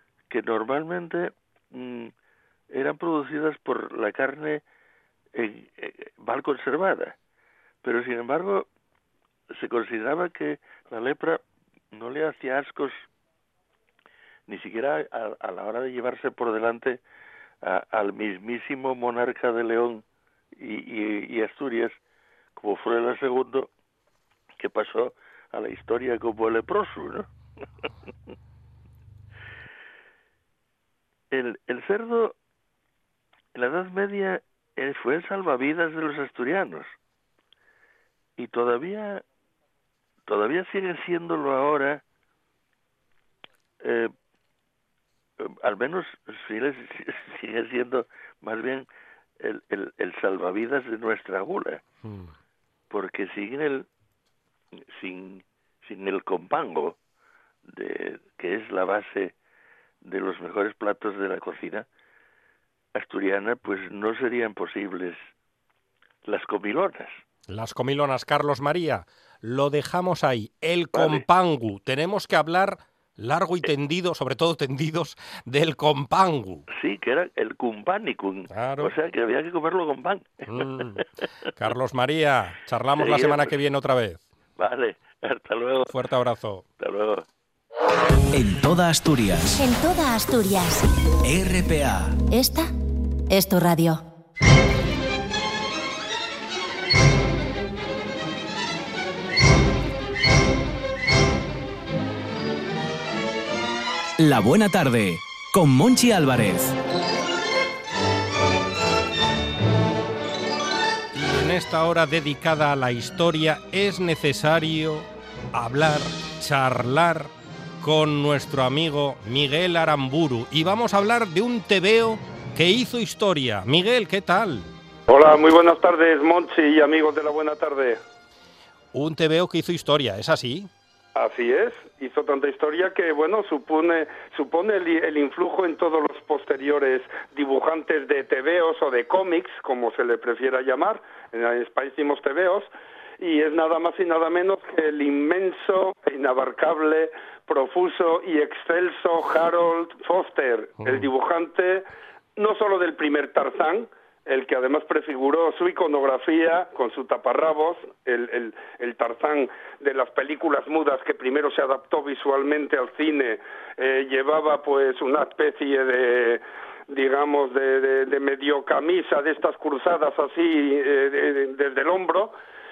que normalmente mm, eran producidas por la carne eh, mal conservada. Pero sin embargo, se consideraba que la lepra no le hacía ascos ni siquiera a, la hora de llevarse por delante al mismísimo monarca de León y, Asturias, como fue el segundo, que pasó a la historia como leproso, ¿no? el, el cerdo en la Edad Media él fue el salvavidas de los asturianos y todavía todavía sigue siéndolo ahora eh, al menos sigue, sigue, siendo más bien el, el, el, salvavidas de nuestra gula hmm. porque sin el sin sin el compango de que es la base de los mejores platos de la cocina asturiana, pues no serían posibles las comilonas. Las comilonas, Carlos María, lo dejamos ahí. El compangu, tenemos que hablar largo y tendido, sobre todo tendidos, del compangu. Sí, que era el cumpanicum. O sea, que había que comerlo con pan. Mm. Carlos María, charlamos la semana que viene otra vez. Vale, hasta luego. Fuerte abrazo. Hasta luego. En toda Asturias. En toda Asturias. RPA. Esta es tu radio. La buena tarde con Monchi Álvarez. Y en esta hora dedicada a la historia es necesario hablar, charlar con nuestro amigo Miguel Aramburu y vamos a hablar de un tebeo que hizo historia. Miguel, ¿qué tal? Hola, muy buenas tardes, Monchi y amigos de la buena tarde. Un TVO que hizo historia, ¿es así? Así es, hizo tanta historia que, bueno, supone, supone el, influjo en todos los posteriores dibujantes de TVOs o de cómics, como se le prefiera llamar, en España decimos TVOs, y es nada más y nada menos que el inmenso, inabarcable, profuso y excelso Harold Foster, el mm. dibujante no solo del primer Tarzán, el que además prefiguró su iconografía con su taparrabos, el, el, el, Tarzán de las películas mudas que primero se adaptó visualmente al cine, eh, llevaba pues una especie de digamos de, de, medio camisa de estas cruzadas así eh, desde el hombro